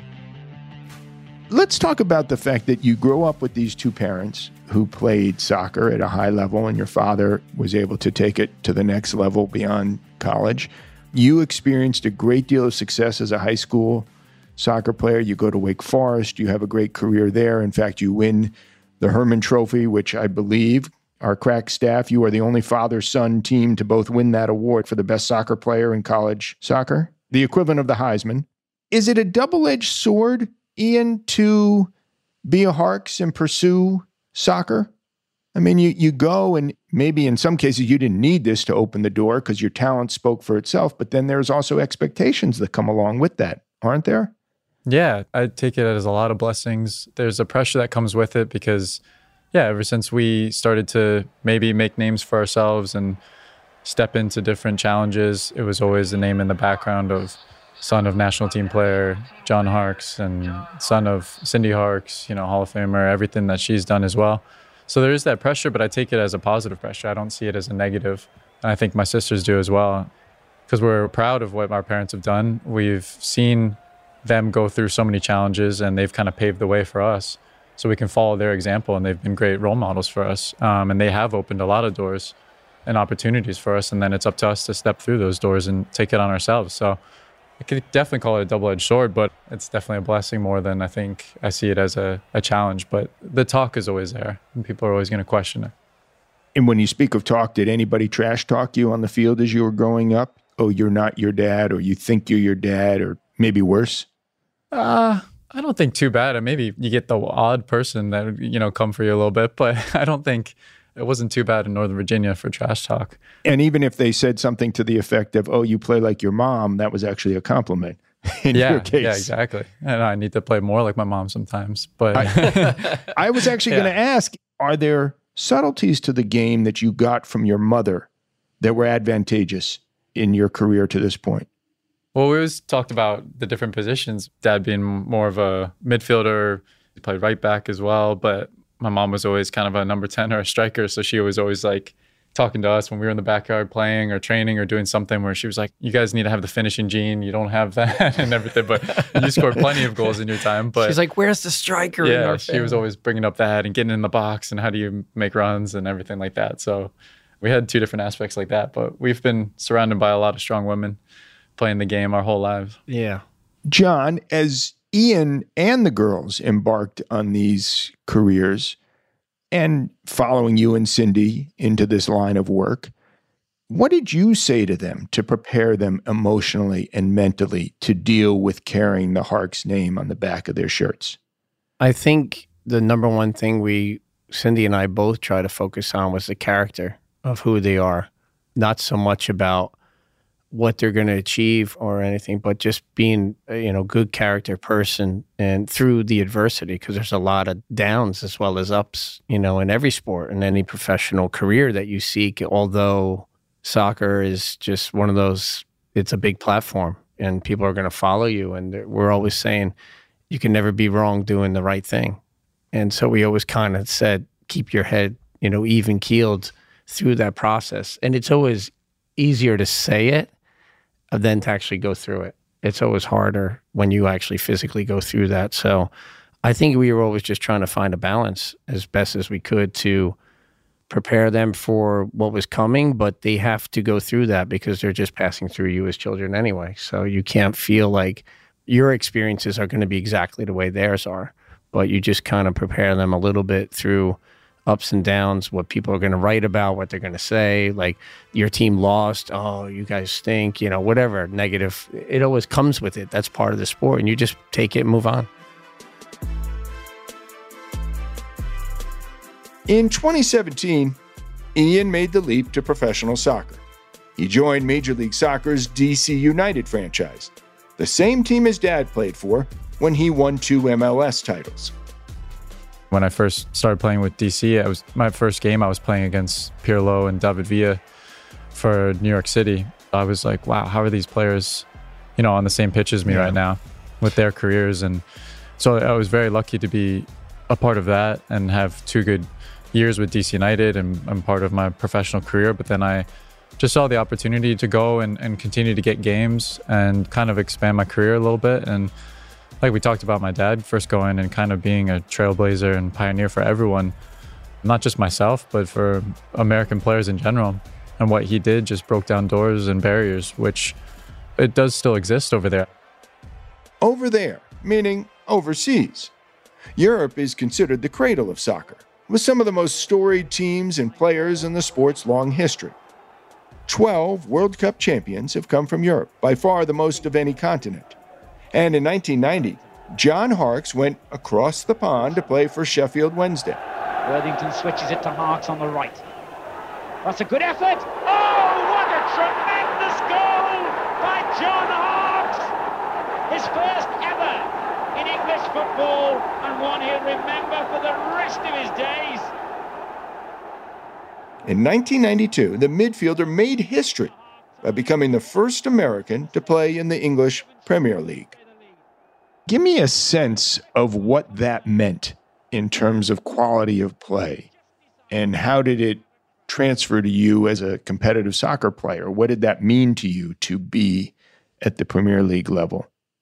Let's talk about the fact that you grow up with these two parents who played soccer at a high level, and your father was able to take it to the next level beyond college. You experienced a great deal of success as a high school soccer player. You go to Wake Forest, you have a great career there. In fact, you win the Hermann Trophy, which I believe our crack staff, you are the only father son team to both win that award for the best soccer player in college soccer, the equivalent of the Heisman. Is it a double edged sword, Ian, to be a Harkes and pursue soccer? I mean, you, you go and maybe in some cases you didn't need this to open the door because your talent spoke for itself, but then there's also expectations that come along with that, aren't there? Yeah, I take it as a lot of blessings. There's a pressure that comes with it because, yeah, ever since we started to maybe make names for ourselves and step into different challenges, it was always the name in the background of son of national team player John Harkes and son of Cindy Harkes, you know, Hall of Famer, everything that she's done as well. So there is that pressure, but I take it as a positive pressure. I don't see it as a negative. And I think my sisters do as well because we're proud of what our parents have done. We've seen them go through so many challenges and they've kind of paved the way for us. So we can follow their example and they've been great role models for us. Um, and they have opened a lot of doors and opportunities for us. And then it's up to us to step through those doors and take it on ourselves. So I could definitely call it a double edged sword, but it's definitely a blessing more than I think I see it as a, a challenge. But the talk is always there, and people are always going to question it. And when you speak of talk, did anybody trash talk you on the field as you were growing up? Oh, you're not your dad, or you think you're your dad, or maybe worse? Uh, I don't think too bad. Maybe you get the odd person that you know come for you a little bit, but I don't think it wasn't too bad in Northern Virginia for trash talk. And even if they said something to the effect of, "Oh, you play like your mom," that was actually a compliment. In yeah, your case. yeah, exactly. And I need to play more like my mom sometimes. But I, I was actually Yeah. going to ask: Are there subtleties to the game that you got from your mother that were advantageous in your career to this point? Well, we always talked about the different positions. Dad being more of a midfielder, he played right back as well. But my mom was always kind of a number 10 or a striker. So she was always like talking to us when we were in the backyard playing or training or doing something where she was like, You guys need to have the finishing gene. You don't have that and everything. But you scored plenty of goals in your time. But She's like, "Where's the striker?" in yeah, our she was always bringing up that and getting in the box and how do you make runs and everything like that. So we had two different aspects like that. But we've been surrounded by a lot of strong women playing the game our whole lives. Yeah. John, as Ian and the girls embarked on these careers and following you and Cindy into this line of work, what did you say to them to prepare them emotionally and mentally to deal with carrying the Harkes name on the back of their shirts? I think the number one thing we, Cindy and I both try to focus on was the character of who they are, not so much about what they're going to achieve or anything, but just being, a, you know, good character person and through the adversity, because there's a lot of downs as well as ups, you know, in every sport and any professional career that you seek. Although soccer is just one of those, it's a big platform and people are going to follow you. And we're always saying, you can never be wrong doing the right thing. And so we always kind of said, keep your head, you know, even keeled through that process. And it's always easier to say it than to actually go through it. It's always harder when you actually physically go through that. So I think we were always just trying to find a balance as best as we could to prepare them for what was coming, but they have to go through that because they're just passing through you as children anyway. So you can't feel like your experiences are going to be exactly the way theirs are, but you just kind of prepare them a little bit through ups and downs, what people are going to write about, what they're going to say, like your team lost, oh, you guys stink, you know, whatever negative. It always comes with it. That's part of the sport, and you just take it and move on. In 2017, Ian made the leap to professional soccer. He joined Major League Soccer's DC United franchise, the same team his dad played for when he won two MLS titles. When I first started playing with DC, it was my first game. I was playing against Pirlo and David Villa for New York City. I was like, wow, how are these players, you know, on the same pitch as me Yeah. right now with their careers? And so I was very lucky to be a part of that and have two good years with DC United and, and part of my professional career. But then I just saw the opportunity to go and, and continue to get games and kind of expand my career a little bit. And like we talked about my dad first going and kind of being a trailblazer and pioneer for everyone, not just myself, but for American players in general. And what he did just broke down doors and barriers, which it does still exist over there. Over there, meaning overseas. Europe is considered the cradle of soccer, with some of the most storied teams and players in the sport's long history. 12 World Cup champions have come from Europe, by far the most of any continent. And in 1990, John Harkes went across the pond to play for Sheffield Wednesday. Worthington switches it to Harkes on the right. That's a good effort. Oh, what a tremendous goal by John Harkes! His first ever in English football and one he'll remember for the rest of his days. In 1992, the midfielder made history by becoming the first American to play in the English Premier League. Give me a sense of what that meant in terms of quality of play and how did it transfer to you as a competitive soccer player? What did that mean to you to be at the Premier League level?